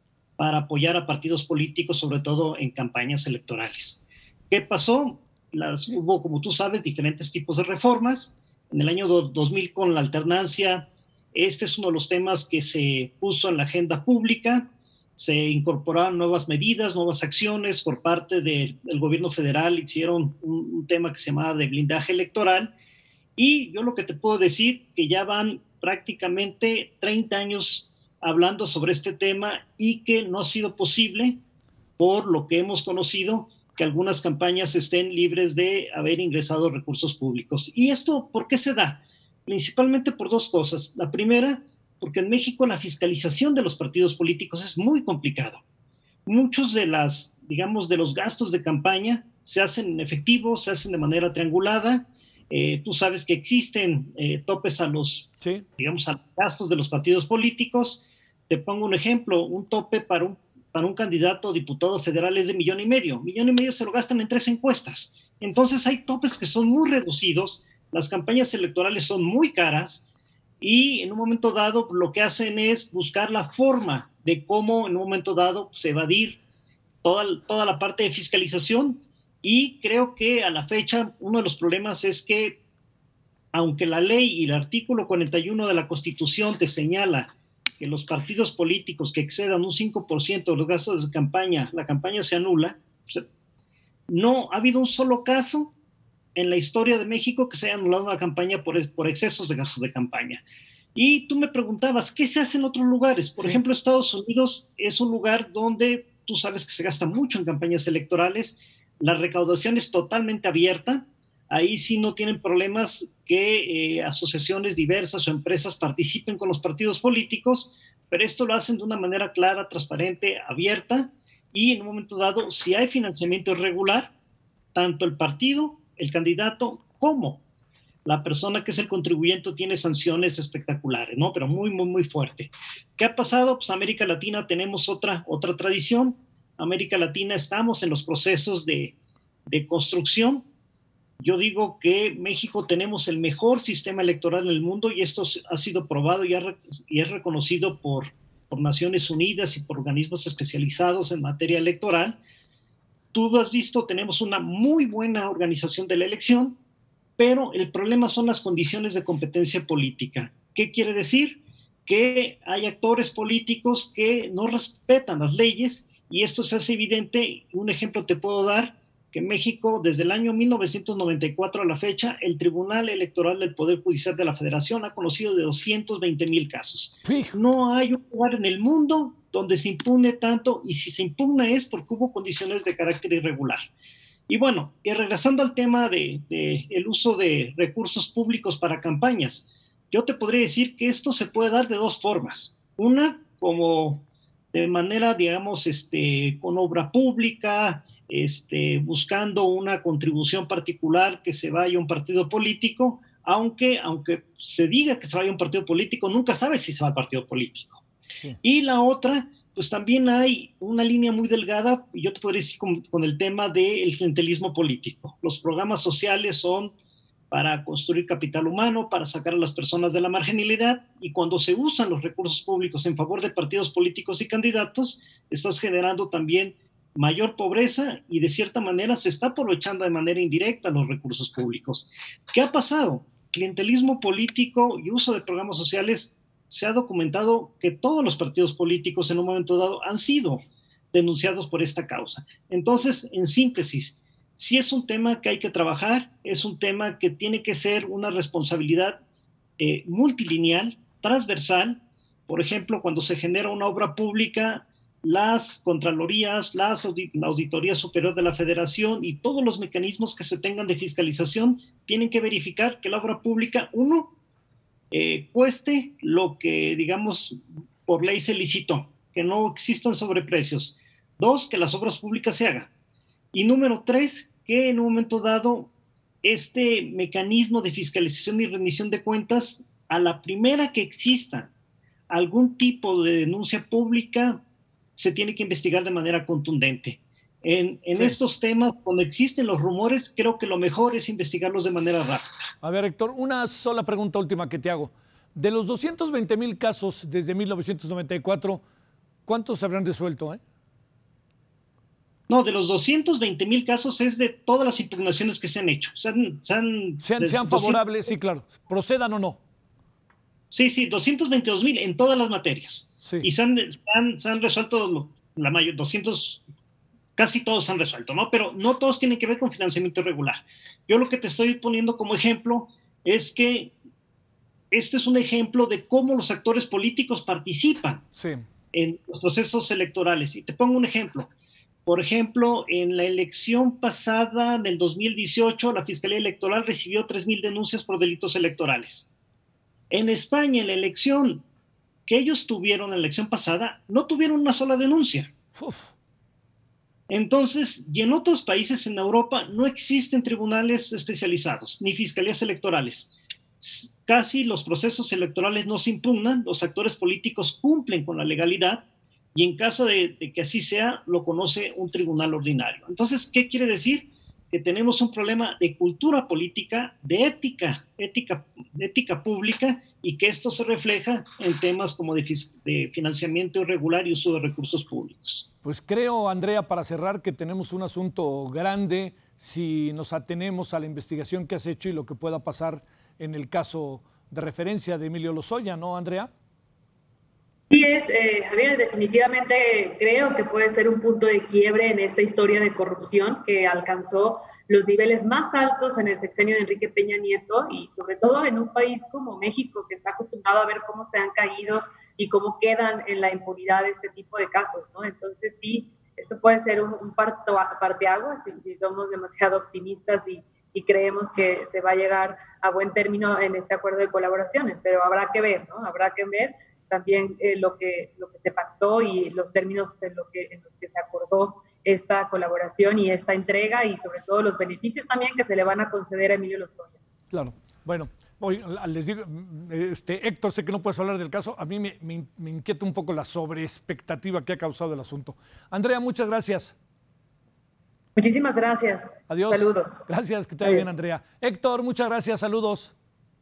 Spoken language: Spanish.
para apoyar a partidos políticos, sobre todo en campañas electorales. ¿Qué pasó? Las, hubo, como tú sabes, diferentes tipos de reformas. En el año 2000, con la alternancia este es uno de los temas que se puso en la agenda pública. Se incorporaron nuevas medidas, nuevas acciones por parte del gobierno federal. Hicieron un, tema que se llamaba de blindaje electoral. Y yo lo que te puedo decir, que ya van prácticamente 30 años hablando sobre este tema y que no ha sido posible, por lo que hemos conocido, que algunas campañas estén libres de haber ingresado recursos públicos. ¿Y esto por qué se da? Principalmente por dos cosas. La primera, porque en México la fiscalización de los partidos políticos es muy complicado. Muchos de las, digamos, de los gastos de campaña se hacen en efectivo, se hacen de manera triangulada. Eh, tú sabes que existen eh, topes a los, digamos, a los gastos de los partidos políticos. Te pongo un ejemplo, un tope para un, para un candidato a diputado federal es de millón y medio. Millón y medio se lo gastan en tres encuestas. Entonces hay topes que son muy reducidos las campañas electorales son muy caras y en un momento dado lo que hacen es buscar la forma de cómo en un momento dado se evadir toda, toda la parte de fiscalización. Y creo que a la fecha uno de los problemas es que aunque la ley y el artículo 41 de la Constitución te señala que los partidos políticos que excedan un 5% de los gastos de campaña, la campaña se anula, pues, no ha habido un solo caso en la historia de México que se haya anulado una campaña por, por excesos de gastos de campaña. Y tú me preguntabas, ¿qué se hace en otros lugares? Por ejemplo, Estados Unidos es un lugar donde tú sabes que se gasta mucho en campañas electorales, la recaudación es totalmente abierta, ahí sí no tienen problemas que eh, asociaciones diversas o empresas participen con los partidos políticos, pero esto lo hacen de una manera clara, transparente, abierta, y en un momento dado, si hay financiamiento irregular, tanto el partido el candidato como la persona que es el contribuyente tiene sanciones espectaculares, ¿no? Pero muy, muy, muy fuerte. ¿Qué ha pasado? Pues América Latina tenemos otra, otra tradición. América Latina estamos en los procesos de, de construcción. Yo digo que México tenemos el mejor sistema electoral en el mundo y esto ha sido probado y, y es reconocido por, por Naciones Unidas y por organismos especializados en materia electoral tú has visto, tenemos una muy buena organización de la elección, pero el problema son las condiciones de competencia política. ¿Qué quiere decir? Que hay actores políticos que no respetan las leyes y esto se hace evidente. Un ejemplo te puedo dar. que en México, desde el año 1994 a la fecha, el Tribunal Electoral del Poder Judicial de la Federación ha conocido de 220 mil casos. No hay un lugar en el mundo donde se impugne tanto y si se impugna es porque hubo condiciones de carácter irregular. Y bueno, y regresando al tema de, uso de recursos públicos para campañas, yo te podría decir que esto se puede dar de dos formas. Una, como de manera, digamos, este, con obra pública, este, buscando una contribución particular que se vaya a un partido político, aunque, aunque se diga que se vaya a un partido político, nunca sabe si se va al partido político. Y la otra, pues también hay una línea muy delgada, y yo te podría decir con, el tema del clientelismo político. Los programas sociales son para construir capital humano, para sacar a las personas de la marginalidad, y cuando se usan los recursos públicos en favor de partidos políticos y candidatos, estás generando también mayor pobreza y de cierta manera se está aprovechando de manera indirecta los recursos públicos. ¿Qué ha pasado? Clientelismo político y uso de programas sociales, se ha documentado que todos los partidos políticos en un momento dado han sido denunciados por esta causa. Entonces, en síntesis, si es un tema que hay que trabajar, es un tema que tiene que ser una responsabilidad eh, multilineal, transversal. Por ejemplo, cuando se genera una obra pública, las Contralorías, las la Auditoría Superior de la Federación y todos los mecanismos que se tengan de fiscalización tienen que verificar que la obra pública, uno, eh, cueste lo que, digamos, por ley se licitó, que no existan sobreprecios. Dos, que las obras públicas se hagan. Y número tres, que en un momento dado este mecanismo de fiscalización y rendición de cuentas, a la primera que exista algún tipo de denuncia pública, se tiene que investigar de manera contundente. En, estos temas, cuando existen los rumores, creo que lo mejor es investigarlos de manera rápida. A ver, Héctor, una sola pregunta última que te hago. De los 220 mil casos desde 1994, ¿cuántos se habrán resuelto? Eh? No, de los 220 mil casos es de todas las impugnaciones que se han hecho. Sean, sean, sean, favorables, sí, claro. Procedan o no. Sí, sí, 222 mil en todas las materias. Y se han, se han, resuelto la mayor, 200, casi todos han resuelto, ¿no? Pero no todos tienen que ver con financiamiento irregular. Yo lo que te estoy poniendo como ejemplo es que este es un ejemplo de cómo los actores políticos participan en los procesos electorales. Y te pongo un ejemplo. Por ejemplo, en la elección pasada del 2018, la Fiscalía Electoral recibió 3.000 denuncias por delitos electorales. En España, en la elección que ellos tuvieron, la elección pasada, no tuvieron una sola denuncia. Entonces, y en otros países en Europa no existen tribunales especializados ni fiscalías electorales. Casi los procesos electorales no se impugnan, los actores políticos cumplen con la legalidad y en caso de, que así sea, lo conoce un tribunal ordinario. Entonces, ¿qué quiere decir? Que tenemos un problema de cultura política, de ética, ética, ética pública, y que esto se refleja en temas como de, de, financiamiento irregular y uso de recursos públicos. Pues creo, Andrea, para cerrar, que tenemos un asunto grande si nos atenemos a la investigación que has hecho y lo que pueda pasar en el caso de referencia de Emilio Lozoya, ¿no, Andrea? Sí, es, eh, Javier, definitivamente creo que puede ser un punto de quiebre en esta historia de corrupción que alcanzó los niveles más altos en el sexenio de Enrique Peña Nieto y sobre todo en un país como México que está acostumbrado a ver cómo se han caído y cómo quedan en la impunidad este tipo de casos, ¿no? Entonces sí, esto puede ser un, un parto, parteaguas si, si somos demasiado optimistas y, y creemos que se va a llegar a buen término en este acuerdo de colaboraciones, pero habrá que ver, ¿no? Habrá que ver también eh, lo, que, lo que se pactó y los términos en, lo que, en los que se acordó esta colaboración y esta entrega y sobre todo los beneficios también que se le van a conceder a Emilio Lozoya. Claro, bueno, hoy les digo, este, Héctor, sé que no puedes hablar del caso, a mí me, me, inquieta un poco la sobreexpectativa que ha causado el asunto. Andrea, muchas gracias. Muchísimas gracias. Adiós. Saludos. Gracias, que te vaya bien, Andrea. Héctor, muchas gracias, saludos.